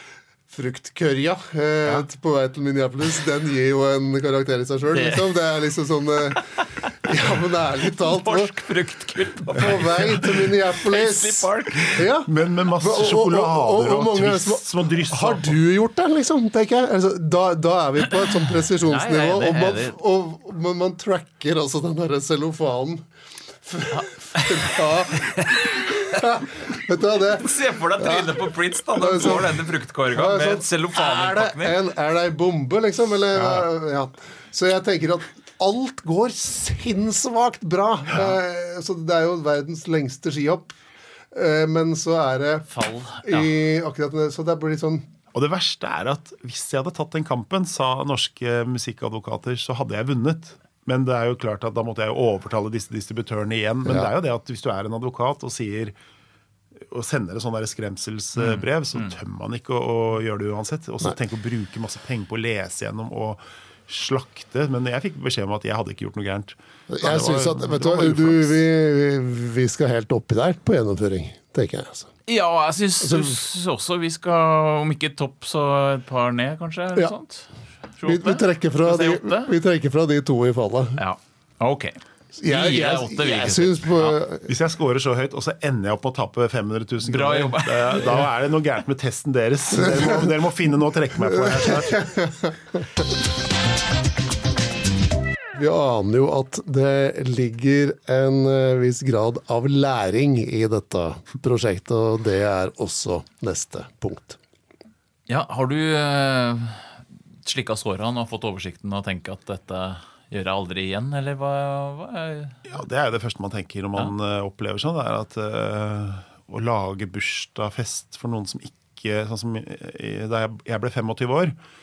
fruktkørja eh, på vei til Minneapolis, den gir jo en karakter i seg sjøl, Det- liksom. Det er liksom sånn eh, Ja, men ærlig talt Norsk fruktkurv på På vei til Minneapolis. Park. Ja. Men med masse Og- og- og- og, twist som- har dryssa Har du gjort det, liksom? tenker jeg altså, da, da er vi på et sånt presisjonsnivå. Nei, nei, og, man, og man, man tracker altså den derre cellofanen fra Vet du hva, det Se for deg trynet på Prince da når får sånn- denne fruktkorga Ja, med sånn, cellofanpakning. en, er det ei bombe, liksom? Eller, ja. Så jeg tenker at alt går sinnssvakt bra. Eh, så det er jo verdens lengste skihopp. Eh, men så er det Fall. Ja. i akkurat det, Så det blir litt sånn Og det verste er at hvis jeg hadde tatt den kampen, sa norske musikkadvokater, så hadde jeg vunnet. Men det er jo klart at da måtte jeg jo overtale disse distributørene igjen. Men Ja. det er jo det at hvis du er en advokat og sier og sender et sånn der skremselsbrev, så tømmer man ikke å, å gjøre det uansett. Og så tenk å bruke masse penger på å lese gjennom og slakte. Men jeg fikk beskjed om at jeg hadde ikke gjort noe gærent. Jeg synes at, vet du, du, vi, vi skal helt oppi der på gjennomføring, tenker jeg. Altså. Ja, jeg syns også vi skal, om ikke topp, så et par ned, kanskje. eller Ja. sånt. Vi, vi, trekker fra de, vi trekker fra de to i fallet. Ja, ok. Jeg, jeg, jeg på Hvis jeg scorer så høyt, og så ender jeg opp med å tape 500 000 Bra kroner, da, da er det noe gærent med testen deres. Dere må, dere må finne noe å trekke meg på her snart. Vi aner jo at det ligger en eh, viss grad av læring i dette prosjektet, og det er også neste punkt. Ja, har du uh, slikka sårene og fått oversikten og tenker at dette gjør jeg aldri igjen, eller hva? hva er Ja, Det er jo det første man tenker når man ja. opplever sånn. Det er at eh, å lage bursdagsfest for noen som ikke Sånn som da jeg ble 25 år,